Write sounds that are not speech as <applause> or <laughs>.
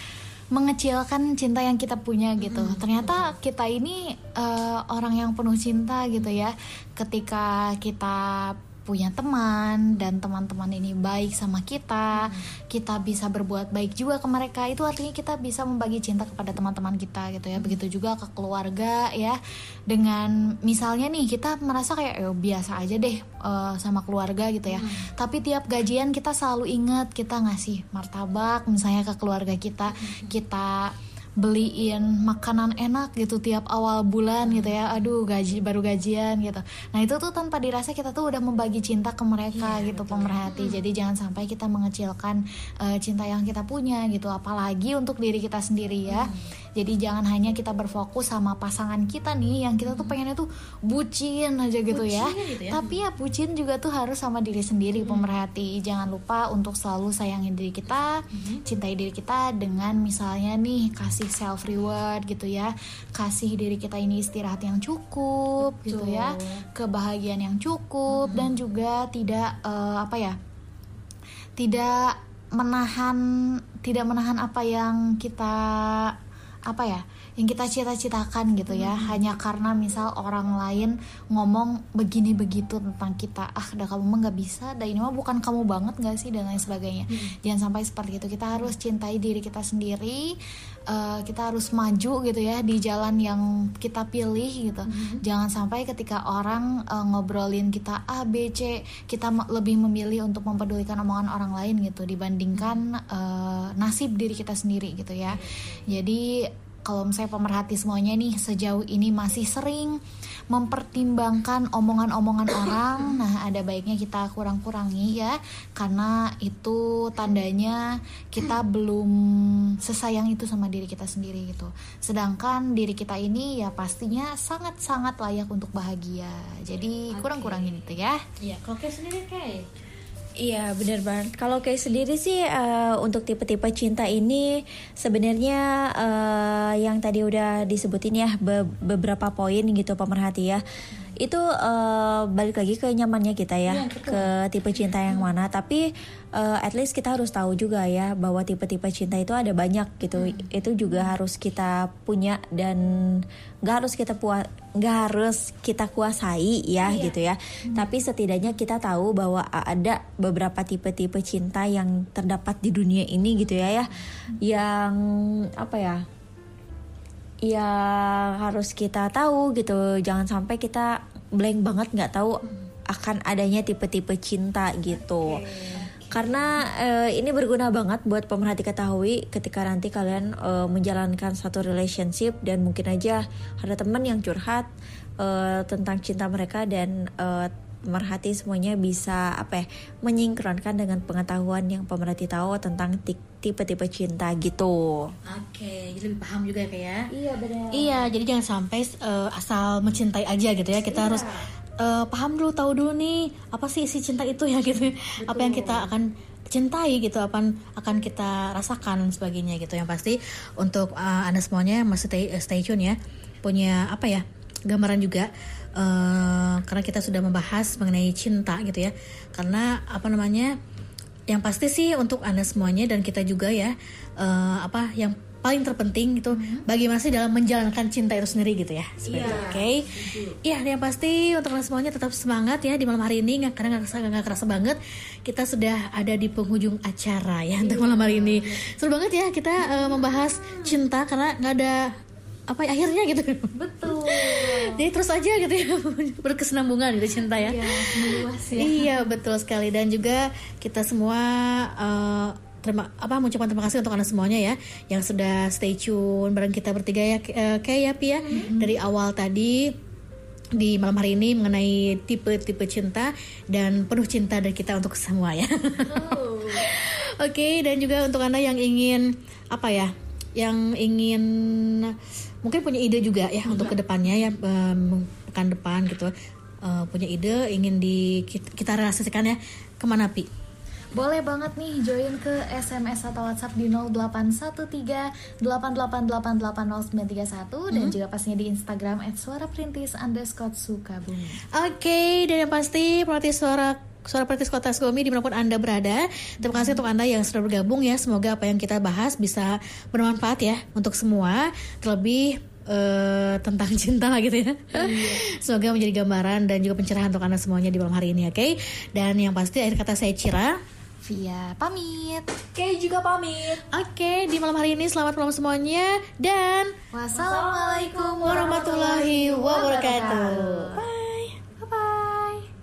mengecilkan cinta yang kita punya gitu. Ternyata kita ini eh, orang yang penuh cinta gitu ya. Ketika kita punya teman dan teman-teman ini baik sama kita, kita bisa berbuat baik juga ke mereka. Itu artinya kita bisa membagi cinta kepada teman-teman kita gitu ya. Begitu juga ke keluarga ya. Dengan misalnya nih kita merasa kayak "Eh, biasa aja deh eh, sama keluarga gitu ya. Tapi tiap gajian kita selalu ingat kita ngasih martabak misalnya ke keluarga kita, kita beliin makanan enak gitu tiap awal bulan gitu ya. Aduh gaji baru gajian gitu. Nah itu tuh tanpa dirasa kita tuh udah membagi cinta ke mereka Iya, gitu pemerhati. Jadi jangan sampai kita mengecilkan eh, cinta yang kita punya gitu. Apalagi untuk diri kita sendiri ya jadi jangan hanya kita berfokus sama pasangan kita nih yang kita tuh pengennya tuh bucin aja gitu ya. Bucin gitu ya. tapi ya bucin juga tuh harus sama diri sendiri pemerhati. Jangan lupa untuk selalu sayangin diri kita cintai diri kita dengan misalnya nih kasih self reward gitu ya. Kasih diri kita ini istirahat yang cukup gitu ya. Kebahagiaan yang cukup dan juga tidak eh, apa ya tidak menahan tidak menahan apa yang kita apa ya yang kita cita-citakan gitu ya. Hanya karena misal orang lain ngomong begini begitu tentang kita ah dah kamu mah nggak bisa dah ini mah bukan kamu banget nggak sih? dan lain sebagainya. Jangan sampai seperti itu. Kita harus cintai diri kita sendiri eh, kita harus maju gitu ya di jalan yang kita pilih gitu. Jangan sampai ketika orang eh, ngobrolin kita A B C kita lebih memilih untuk mempedulikan omongan orang lain gitu dibandingkan eh, nasib diri kita sendiri gitu ya. Jadi kalau misalnya pemerhati semuanya nih sejauh ini masih sering mempertimbangkan omongan-omongan <coughs> orang. Nah ada baiknya kita kurang-kurangi ya karena itu tandanya kita <coughs> belum sesayang itu sama diri kita sendiri gitu. Sedangkan diri kita ini ya pastinya sangat-sangat layak untuk bahagia. Jadi kurang-kurangin itu ya. Iya, kalau kayak sendiri kayak Iya benar banget. Kalau kayak sendiri sih eh, untuk tipe-tipe cinta ini sebenarnya eh, yang tadi udah disebutin ya be- beberapa poin gitu pemerhati ya. Itu eh, balik lagi ke nyamannya kita ya, ke tipe cinta yang mana. Tapi eh, at least kita harus tahu juga ya bahwa tipe-tipe cinta itu ada banyak gitu. Itu juga harus kita punya dan nggak harus kita puas nggak harus kita kuasai ya gitu ya. Tapi setidaknya kita tahu bahwa ada beberapa tipe-tipe cinta yang terdapat di dunia ini gitu ya ya. Yang apa ya yang harus kita tahu gitu. Jangan sampai kita blank banget nggak tahu akan adanya tipe-tipe cinta gitu. Karena eh, ini berguna banget buat pemerhati ketahui ketika nanti kalian eh, menjalankan satu relationship dan mungkin aja ada teman yang curhat eh, tentang cinta mereka dan eh, pemerhati semuanya bisa apa ya menyingkronkan dengan pengetahuan yang pemerhati tahu tentang ti- tipe-tipe cinta gitu. Oke, jadi lebih paham juga ya kayak ya. Iya benar. Iya, jadi jangan sampai eh, asal mencintai aja gitu ya. Kita harus eh, paham dulu, tahu dulu nih apa sih isi cinta itu ya gitu. Apa yang kita akan cintai gitu, apa akan kita rasakan dan sebagainya gitu. Yang pasti untuk eh, anda semuanya masih stay, stay tune ya, punya apa ya gambaran juga. Eh, karena kita sudah membahas mengenai cinta gitu ya. Karena apa namanya? yang pasti sih untuk anda semuanya dan kita juga ya eh, apa yang paling terpenting gitu bagaimana sih dalam menjalankan cinta itu sendiri gitu ya seperti itu, oke iya dan yang pasti untuk anda semuanya tetap semangat ya di malam hari ini nggak karena nggak kerasa nggak kerasa banget kita sudah ada di penghujung acara ya untuk malam hari ini seru banget ya kita eh, membahas cinta karena nggak ada apa ya, akhirnya gitu. Betul. <laughs> Jadi terus aja gitu ya <laughs> berkesinambungan gitu cinta ya. Meluas ya. Iya betul sekali. Dan juga kita semua eh, terima apa mengucapkan terima kasih untuk anda semuanya ya yang sudah stay tune bareng kita bertiga ya eh, kayak ya Pi ya. Dari awal tadi di malam hari ini mengenai tipe-tipe cinta dan penuh cinta dari kita untuk semua ya. <laughs> Oke dan juga untuk anda yang ingin apa ya, yang ingin mungkin punya ide juga ya untuk ke depannya ya pekan depan gitu eh, punya ide ingin di kita realisasikan ya ke mana pi? Boleh banget nih join ke SMS atau WhatsApp di 0813 88880931 dan juga pastinya di Instagram @suaraperintis underscore Sukabumi. Oke, dan yang pasti pelatih suara Suara Praktis Kota Sukabumi di mana pun Anda berada. Terima kasih untuk Anda yang sudah bergabung ya. Semoga apa yang kita bahas bisa bermanfaat ya Untuk semua. Terlebih eh, tentang <laughs> cinta gitu ya. Semoga menjadi gambaran dan juga pencerahan untuk Anda semuanya di malam hari ini oke? Dan yang pasti akhir kata saya Cira. Via pamit. Oke juga pamit. Oke, di malam hari ini selamat malam semuanya Dan Wassalamualaikum warahmatullahi wabarakatuh. bye.